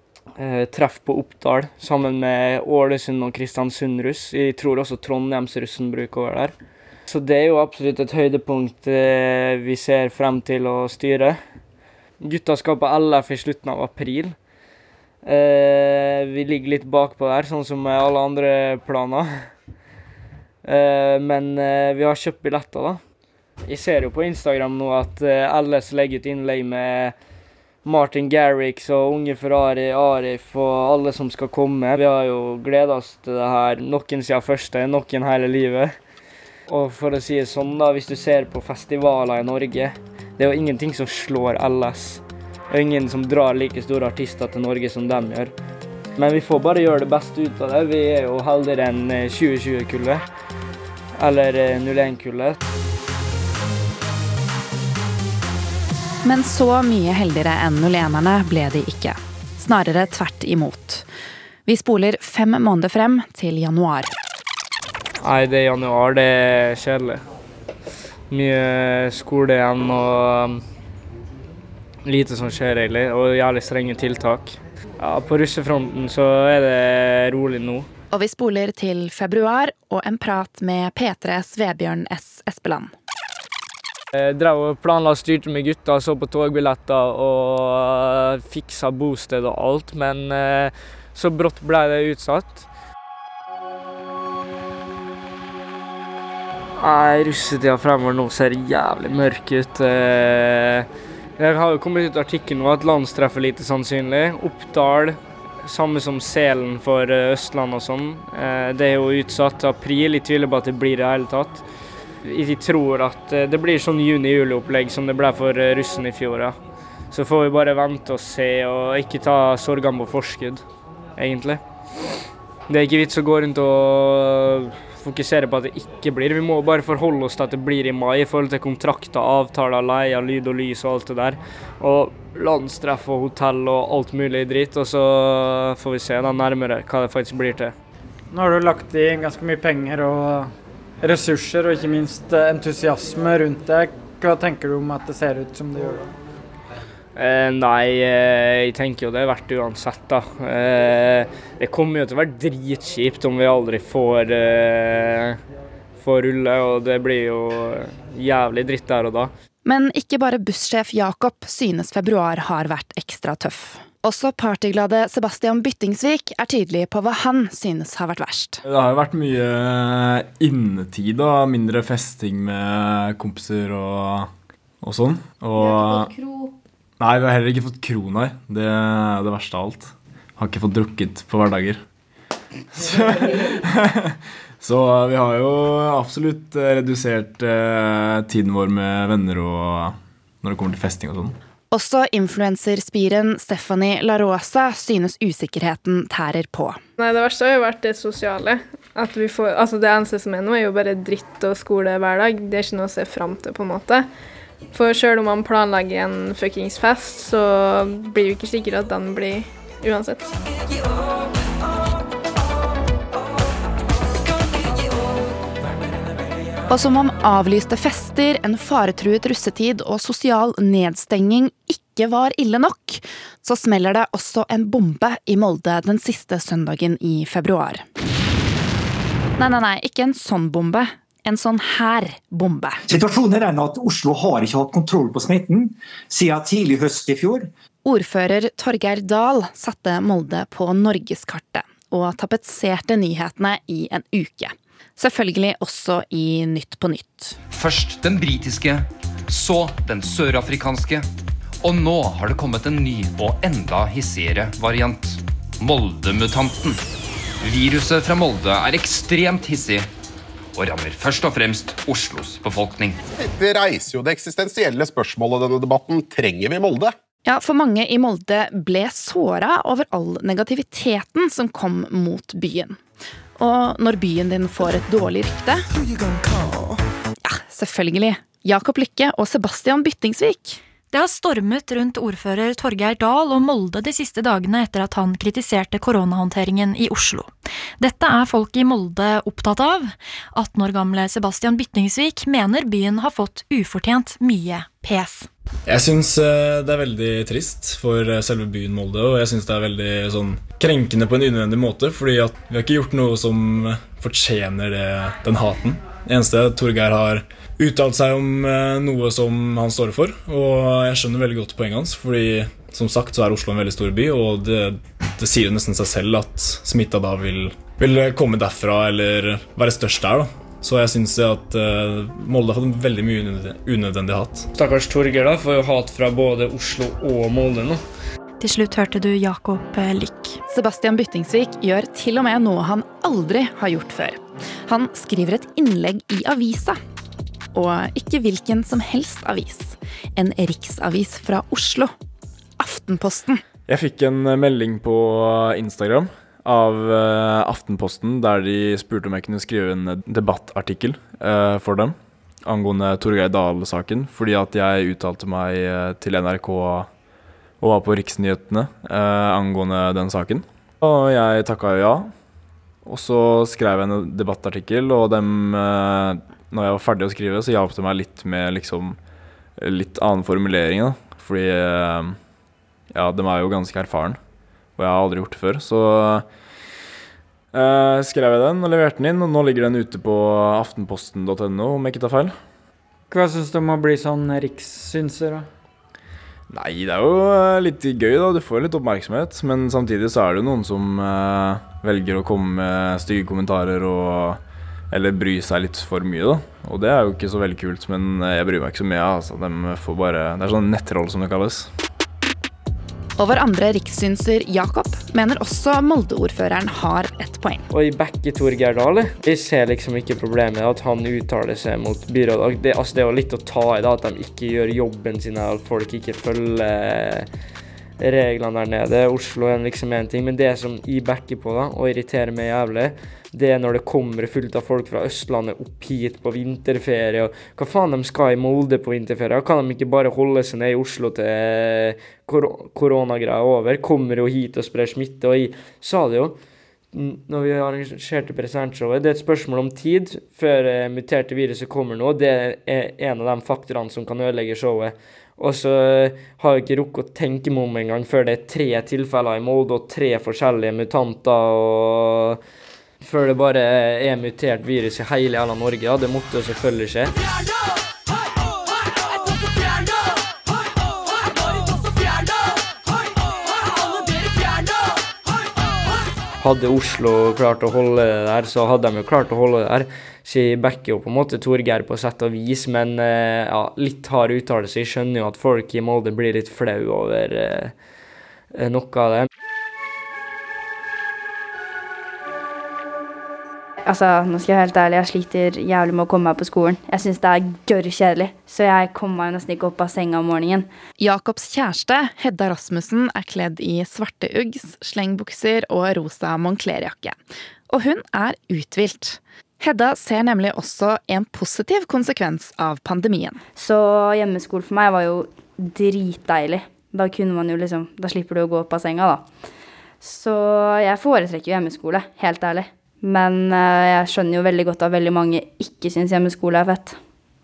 eh, treff på Oppdal sammen med Ålesund og Kristiansund russ. Jeg tror også Trondheimsrussen bruker å være der. Så det er jo absolutt et høydepunkt eh, vi ser frem til å styre. Gutta skal på LF i slutten av april. Vi ligger litt bakpå der, sånn som med alle andre planer. Eh, men eh, vi har kjøpt billetter, da. Jeg ser jo på Instagram nå at eh, LS legger ut innlegg med Martin Garrix og Unge Ferrari, Arif og alle som skal komme. Vi har jo gleda oss til det her noen siden første, noen hele livet. Og for å si det sånn, da, hvis du ser på festivaler i Norge, det er jo ingenting som slår LS. Det er ingen som drar like store artister til Norge som dem gjør. Men vi får bare gjøre det beste ut av det. Vi er jo heldigere enn eh, 2020-kullet. Eller eh, 01-kullet. Men så mye heldigere enn nulenerne ble de ikke. Snarere tvert imot. Vi spoler fem måneder frem til januar. Nei, det er januar. Det er kjedelig. Mye skole igjen og um, lite som skjer, egentlig. Og jævlig strenge tiltak. Ja, på russefronten så er det rolig nå. Og vi spoler til februar og en prat med P3s Vebjørn S. Espeland. Jeg drev og planla og styrte med gutta, så på togbilletter og fiksa bosted og alt, men eh, så brått ble det utsatt. Nei, russetida fremover nå ser jævlig mørk ut. Jeg Det har jo kommet ut artikkel nå at landstreff er lite sannsynlig. Oppdal, samme som Selen for eh, Østland og sånn. Eh, Det er jo utsatt. April, jeg tviler på at det blir i det hele tatt. Jeg tror at eh, det blir sånn juni-juli-opplegg som det ble for russen i fjor. Ja. Så får vi bare vente og se, og ikke ta sorgene på forskudd, egentlig. Det er ikke vits å gå rundt og fokusere på at det ikke blir. Vi må bare forholde oss til at det blir i mai i forhold til kontrakter, avtaler, leie, lyd og lys og alt det der. Og landstreff og hotell og alt mulig dritt. Og så får vi se da nærmere hva det faktisk blir til. Nå har du lagt i ganske mye penger og ressurser, og ikke minst entusiasme rundt det. Hva tenker du om at det ser ut som det gjør? da? Eh, nei, eh, jeg tenker jo det er verdt det uansett, da. Eh, det kommer jo til å være dritkjipt om vi aldri får, eh, får rulle, og det blir jo jævlig dritt der og da. Men ikke bare bussjef Jakob synes februar har vært ekstra tøff. Også partyglade Sebastian Byttingsvik er tydelig på hva han synes har vært verst. Det har jo vært mye innetid og mindre festing med kompiser og, og sånn. Og Nei, vi har heller ikke fått krona i. Det er det verste av alt. Har ikke fått drukket på hverdager. Så, så vi har jo absolutt redusert eh, tiden vår med venner og når det kommer til festing og sånn. Også influenserspiren Stephanie La Rosa synes usikkerheten tærer på. Nei, det verste har jo vært det sosiale. At vi får, altså det eneste som er nå, er jo bare dritt og skole hver dag. Det er ikke noe å se fram til, på en måte. For sjøl om man planlegger en fuckings fest, så blir det ikke sikkert at den blir uansett. Og som om avlyste fester, en faretruet russetid og sosial nedstenging ikke var ille nok, så smeller det også en bombe i Molde den siste søndagen i februar. Nei, nei, nei, ikke en sånn bombe. En sånn her bombe. Situasjonen er den at Oslo har ikke hatt kontroll på smitten siden tidlig høst i fjor. Ordfører Torgeir Dahl satte Molde på norgeskartet og tapetserte nyhetene i en uke. Selvfølgelig også i Nytt på Nytt. Først den britiske, så den sørafrikanske. Og nå har det kommet en ny og enda hissigere variant. Moldemutanten. Viruset fra Molde er ekstremt hissig og rammer først og fremst Oslos befolkning. Det reiser jo det eksistensielle spørsmålet denne debatten. Trenger vi Molde? Ja, for mange i Molde ble såra over all negativiteten som kom mot byen. Og når byen din får et dårlig rykte Ja, selvfølgelig. Jakob Lykke og Sebastian Byttingsvik. Det har stormet rundt ordfører Torgeir Dahl og Molde de siste dagene etter at han kritiserte koronahåndteringen i Oslo. Dette er folk i Molde opptatt av. 18 år gamle Sebastian Byttingsvik mener byen har fått ufortjent mye pes. Jeg syns eh, det er veldig trist for eh, selve byen Molde, og jeg syns det er veldig sånn krenkende på en unødvendig måte, fordi vi har ikke gjort noe som fortjener det, den haten. Eneste Torgeir har uttalt seg om eh, noe som han står for, og jeg skjønner veldig godt poenget hans, fordi som sagt så er Oslo en veldig stor by, og det, det sier jo nesten seg selv at smitta da vil, vil komme derfra eller være størst der, da. Så jeg syns at uh, Molde har fått veldig mye unødvendig, hat. Stakkars Torgeir da, får jo hat fra både Oslo og Molde nå. Til slutt hørte du Jakob Lykk. Lyck. Sebastian Byttingsvik gjør til og med noe han aldri har gjort før. Han skriver et innlegg i avisa. Og ikke hvilken som helst avis. En riksavis fra Oslo. Aftenposten. Jeg fikk en melding på Instagram av eh, Aftenposten der de spurte om jeg kunne skrive en debattartikkel eh, for dem. angående Torgeir Dahl-saken, fordi at jeg uttalte meg eh, til NRK og var på Riksnyhetene eh, angående den saken. Og jeg takka ja. Og så skrev jeg en debattartikkel, og dem, eh, når jeg var ferdig å skrive, så hjalp det meg litt med liksom litt annen formulering. Da. Fordi eh, ja, de er jo ganske erfaren, og jeg har aldri gjort det før. Så eh, skrev jeg den og leverte den inn, og nå ligger den ute på aftenposten.no, om jeg ikke tar feil. Hva syns du om å bli sånn rikssynser, da? Nei, det er jo eh, litt gøy, da. Du får litt oppmerksomhet. Men samtidig så er det jo noen som eh, velger å komme med stygge kommentarer og Eller bry seg litt for mye, da. Og det er jo ikke så veldig kult, men jeg bryr meg ikke så mye. Altså. De får bare Det er sånn nettroll, som det kalles. Og vår andre rikssynser, Jakob, mener også Molde-ordføreren har et poeng. Og i Bekke Torgeir Dale. jeg ser liksom ikke problemet med at han uttaler seg mot byrådet. Det, altså, det er jo litt å ta i da, at de ikke gjør jobben sin, at folk ikke følger reglene der nede. Oslo er liksom én ting, men det som jeg backer på da, og irriterer meg jævlig, det er når det kommer fullt av folk fra Østlandet opp hit på vinterferie. og Hva faen de skal i Molde på vinterferie? Kan de ikke bare holde seg ned i Oslo til kor koronagreia er over? Kommer jo hit og sprer smitte. Og jeg sa det jo når vi arrangerte presidentshowet. det er et spørsmål om tid før eh, muterte viruset kommer nå. Det er en av de faktorene som kan ødelegge showet. Og så har jeg ikke rukket å tenke meg om engang før det er tre tilfeller i Molde og tre forskjellige mutanter. og før det bare er mutert virus i hele jævla Norge. Ja, det måtte jo selvfølgelig skje. Hadde Oslo klart å holde det der, så hadde de jo klart å holde det der. Så jeg backer jo på en måte Torgeir på sett og vis, men eh, ja, litt hard uttalelse. Jeg skjønner jo at folk i Molde blir litt flau over eh, noe av det. Altså, nå skal jeg være helt ærlig, jeg sliter jævlig med å komme meg på skolen. Jeg syns det er gørr kjedelig, så jeg kommer meg nesten ikke opp av senga om morgenen. Jakobs kjæreste, Hedda Rasmussen, er kledd i svarte Uggs, slengbukser og rosa Moncler-jakke. Og hun er uthvilt. Hedda ser nemlig også en positiv konsekvens av pandemien. Så hjemmeskole for meg var jo dritdeilig. Da kunne man jo liksom Da slipper du å gå opp av senga, da. Så jeg foretrekker jo hjemmeskole, helt ærlig. Men eh, jeg skjønner jo veldig godt at veldig mange ikke syns hjemmeskole er fett.